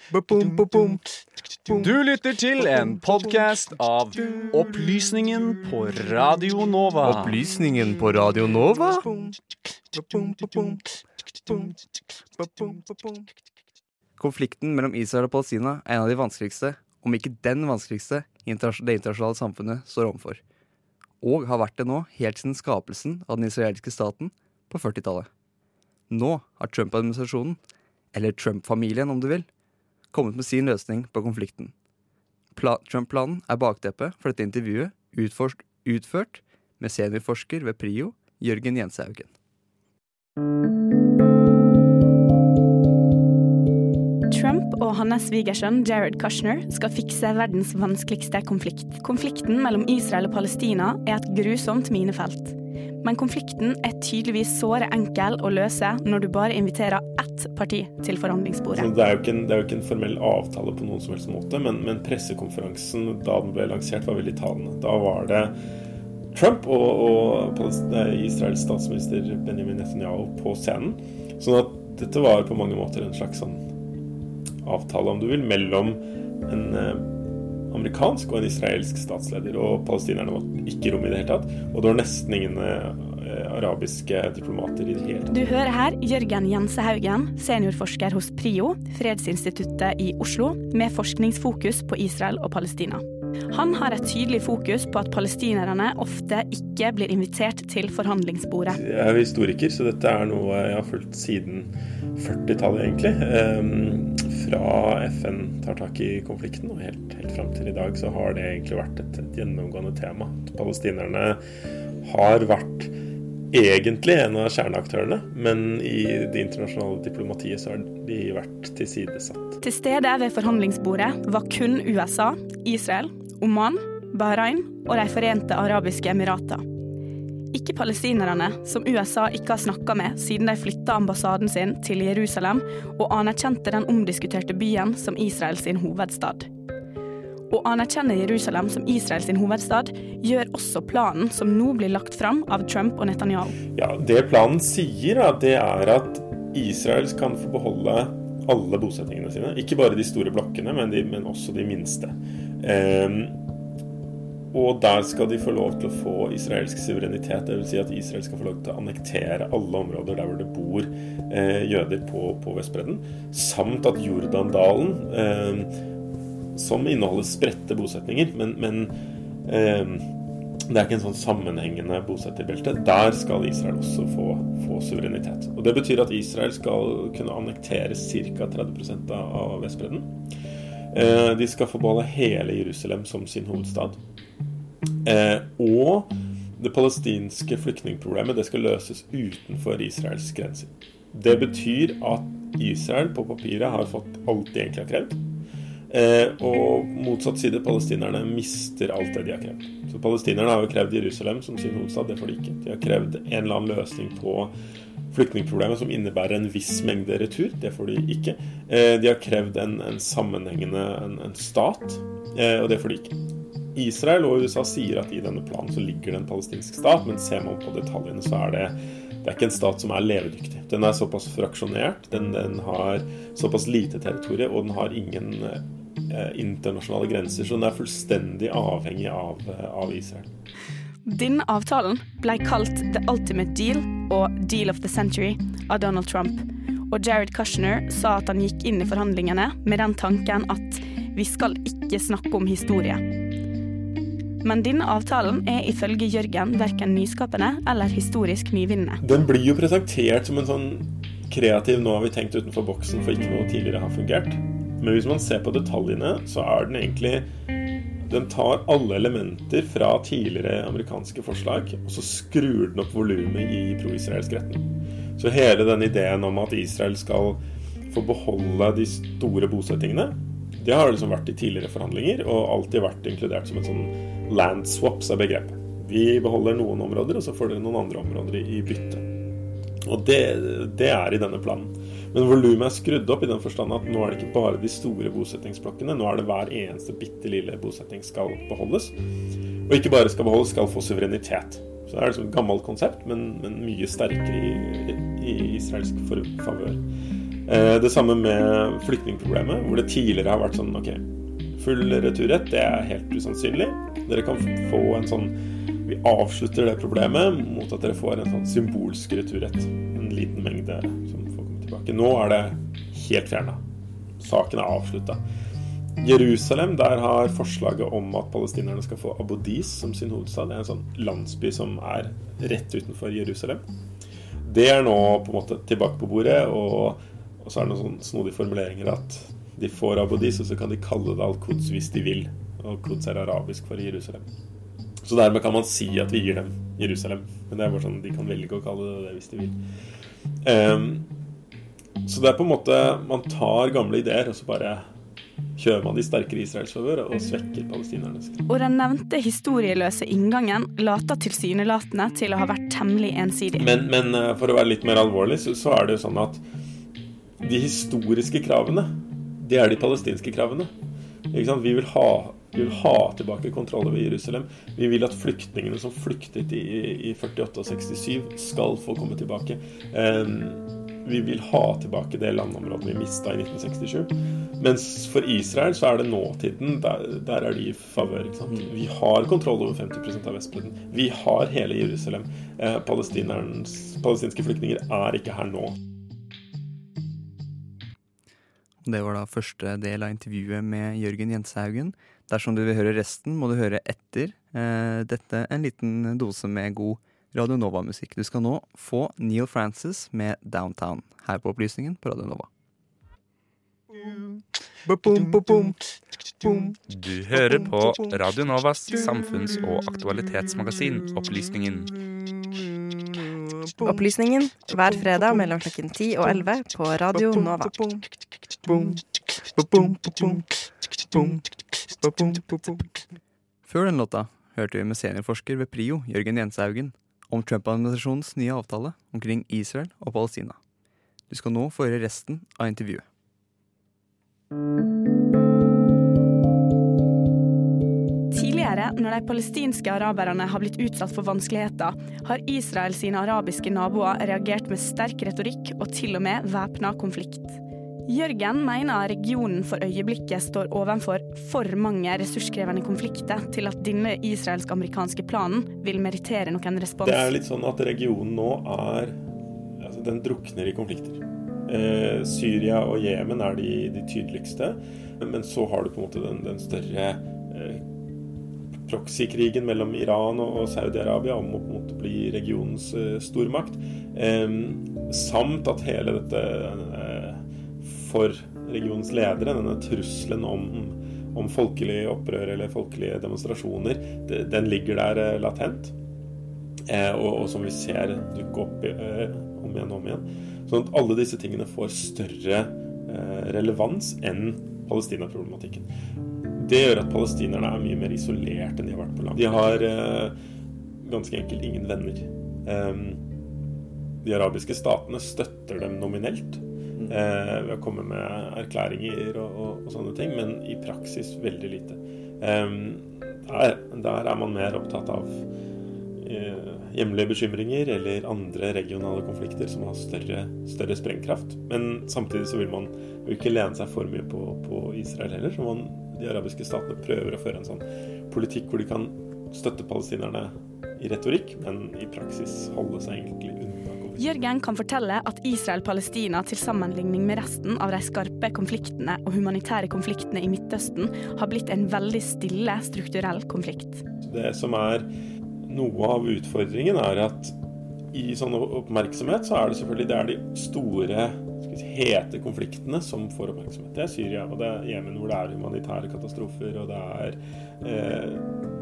lytter til en podkast av Opplysningen på Radio Nova. Opplysningen på Radio Nova? Konflikten mellom Israel og Palestina er en av de vanskeligste, om ikke den vanskeligste, det internasjonale samfunnet står overfor. Og har vært det nå helt siden skapelsen av den israelske staten på 40-tallet. Nå har Trump-administrasjonen, eller Trump-familien om du vil, kommet med sin løsning på konflikten. Trump-planen er bakteppet for dette intervjuet, utført med seniorforsker ved PRIO, Jørgen Jenshaugen. Trump og hans svigersønn Jared Kushner skal fikse verdens vanskeligste konflikt. Konflikten mellom Israel og Palestina er et grusomt minefelt. Men konflikten er tydeligvis såre enkel å løse når du bare inviterer ett parti til forhandlingsbordet. Det er, en, det, er jo ikke en, formell avtale på noen som helst måte, men, men pressekonferansen da den ble lansert, var veldig talende. Da var det Trump og, og Israels statsminister Benjamin Netanyahu på scenen. Sånn at dette var på mange måter en slags sånn avtale, om du vil, mellom en eh, amerikansk og en israelsk statsleder. Og palestinerne var ikke rom i det hele tatt. Og det var nesten ingen eh, arabiske diplomater i det hele tatt. Du hører her Jørgen Jensehaugen, seniorforsker hos PRIO, fredsinstituttet i Oslo, med forskningsfokus på Israel og Palestina. Han har et tydelig fokus på at palestinerne ofte ikke blir invitert til forhandlingsbordet. Jeg er historiker, så dette er noe jeg har fulgt siden 40-tallet, egentlig. Fra FN tar tak i konflikten og helt, helt fram til i dag, så har det egentlig vært et, et gjennomgående tema. Palestinerne har vært egentlig en av kjerneaktørene, men i det internasjonale diplomatiet så har de vært tilsidesatt. Til stede ved forhandlingsbordet var kun USA, Israel, Oman, Bahrain og De forente arabiske emirater. Ikke palestinerne, som USA ikke har snakka med siden de flytta ambassaden sin til Jerusalem og anerkjente den omdiskuterte byen som Israels hovedstad. Å anerkjenne Jerusalem som Israels hovedstad gjør også planen som nå blir lagt fram av Trump og Netanyahu. Ja, Det planen sier, da, det er at Israel kan få beholde alle bosettingene sine. Ikke bare de store blokkene, men, de, men også de minste. Um, og der skal de få lov til å få israelsk suverenitet. Dvs. Si at Israel skal få lov til å annektere alle områder der hvor det bor eh, jøder på, på Vestbredden. Samt at Jordandalen, eh, som inneholder spredte bosetninger, men, men eh, det er ikke en sånn sammenhengende bosetterbelte. Der skal Israel også få, få, suverenitet. Og Det betyr at Israel skal kunne annektere ca. 30% av Vestbredden. Eh, de skal få beholde hele Jerusalem som sin hovedstad. Eh, og det palestinske flyktningproblemet det skal løses utenfor Israels grenser. Det betyr at Israel på papiret har fått alt de egentlig har krevd. Eh, og motsatt side, palestinerne mister alt det de har krevd. Så Palestinerne har jo krevd Jerusalem som sin hovedstad, det får de ikke. De har krevd en eller annen løsning på flyktningproblemet som innebærer en viss mengde retur. Det får de ikke. Eh, de har krevd en, en sammenhengende en, en stat, eh, og det får de ikke. Israel og USA sier at i denne planen så ligger det en palestinsk stat, men ser man på detaljene, så er det det er ikke en stat som er levedyktig. Den er såpass fraksjonert, den, den har såpass lite territorium, og den har ingen eh, internasjonale grenser. Så den er fullstendig avhengig av, eh, av Israel. Denne avtalen ble kalt The Ultimate Deal og Deal of the Century av Donald Trump. Og Jared Kushner sa at han gikk inn i forhandlingene med den tanken at vi skal ikke snakke om historie. Men denne avtalen er ifølge Jørgen verken nyskapende eller historisk nyvinnende. Den blir jo presentert som en sånn kreativ 'nå har vi tenkt utenfor boksen for ikke noe tidligere har fungert'. Men hvis man ser på detaljene, så er den egentlig Den tar alle elementer fra tidligere amerikanske forslag, og så skrur den opp volumet i pro-israelsk retten. Så hele den ideen om at Israel skal få beholde de store bosettingene, det har liksom vært i tidligere forhandlinger, og alltid vært inkludert som et sånn land swaps av begrepet. Vi beholder noen områder, og så får dere noen andre områder i, bytte. Og det, det, er i denne planen. Men volumet er skrudd opp i den forstand at nå er det ikke bare de store bosettingsblokkene. Nå er det hver eneste bitte lille bosetting skal beholdes. Og ikke bare skal beholdes, skal få suverenitet. Så det er liksom et gammelt konsept, men, men mye sterkere i, i israelsk favør. Eh, det samme med flyktningproblemet, hvor det tidligere har vært sånn OK, full returrett, det er helt usannsynlig. Dere kan få en sånn Vi avslutter det problemet mot at dere får en sånn symbolsk returrett. En liten mengde som får komme tilbake. Nå er det helt fjerna. Saken er avslutta. Jerusalem, der har forslaget om at palestinerne skal få Abu Dis som sin hovedstad. Det er en sånn landsby som er rett utenfor Jerusalem. Det er nå på en måte tilbake på bordet, og, og så er det noen sånn snodige formuleringer at de får abodis, og så kan de kalle det Al-Quds hvis de vil. Og Quds er arabisk for Jerusalem. Så dermed kan man si at vi gir dem Jerusalem. Men det er bare sånn de kan velge å kalle det det hvis de vil. Um, så det er på en måte Man tar gamle ideer, og så bare kjører man de sterkere Israels favør og svekker palestinernes. Og den nevnte historieløse inngangen later tilsynelatende til å ha vært temmelig ensidig. Men, men eh, for å være litt mer alvorlig, så, så er det jo sånn at de historiske kravene, det er de palestinske kravene. Vi vil ha vi vil ha tilbake kontroll over Jerusalem. Vi vil at flyktningene som flyktet i, i 48 og 67, skal få komme tilbake. Um, vi vil ha tilbake det landområdet vi mista i 1967. Mens for Israel så er det nåtiden. Der, der er de i favør. Vi har kontroll over 50% av Vestbredden. Vi har hele Jerusalem. Eh, palestinske flyktninger er ikke her nå. Det var da første del av intervjuet med Jørgen Jensehaugen. Dersom du vil høre resten, må du høre etter eh, dette en liten dose med god Radio Nova-musikk. Du skal nå få Neil Francis med 'Downtown' her på Opplysningen på Radio Nova. Du hører på Radio Novas samfunns- og aktualitetsmagasin Opplysningen. Opplysningen hver fredag mellom klokken 10 og 11 på Radio Nova. Før den låta hørte vi med seniorforsker ved PRIO, Jørgen Jenshaugen, om Trump-administrasjonens nye avtale omkring Israel og Palestina. Du skal nå få høre resten av intervjuet. Tidligere, når de palestinske araberne har blitt utsatt for vanskeligheter, har Israel sine arabiske naboer reagert med sterk retorikk og til og med væpna konflikt. Jørgen mener regionen for øyeblikket står overfor for mange ressurskrevende konflikter til at denne israelsk-amerikanske planen vil merittere noen respons. Det er litt sånn at regionen nå er altså Den drukner i konflikter. Eh, Syria og Jemen er de, de, tydeligste, men så har du på en måte den, den større eh, proxykrigen mellom Iran og Saudi-Arabia om å på en måte bli regionens eh, stormakt. Eh, samt at hele dette eh, for regionens ledere, denne trusselen om, om folkelig opprør eller folkelige demonstrasjoner, den ligger der eh, latent. Eh, og, og, som vi ser dukke opp eh, om igjen og om igjen. Sånn at alle disse tingene får større relevans enn Palestina-problematikken. Det gjør at palestinerne er mye mer isolert enn de har vært på land. De har ganske enkelt ingen venner. Ehm, de arabiske statene støtter dem nominelt, eh, ved å komme med erklæringer og, og, og, sånne ting, men i praksis veldig lite. Eh, der, der, er man mer opptatt av eh, hjemlige bekymringer eller andre regionale konflikter som har større, større sprengkraft. Men samtidig så vil man jo ikke lene seg for mye på, på Israel heller. Så man, de arabiske statene prøver å føre en sånn politikk hvor de kan støtte palestinerne i retorikk, men i praksis holde seg egentlig unna Jørgen kan fortelle at Israel-Palestina til sammenligning med resten av de skarpe konfliktene og humanitære konfliktene i Midtøsten har blitt en veldig stille strukturell konflikt. Det som er noe av utfordringen, er at i sånn oppmerksomhet så er det selvfølgelig det er de store si, hete konfliktene som får oppmerksomhet. Det er Syria og det er Jemen, hvor det er humanitære katastrofer, og det er eh,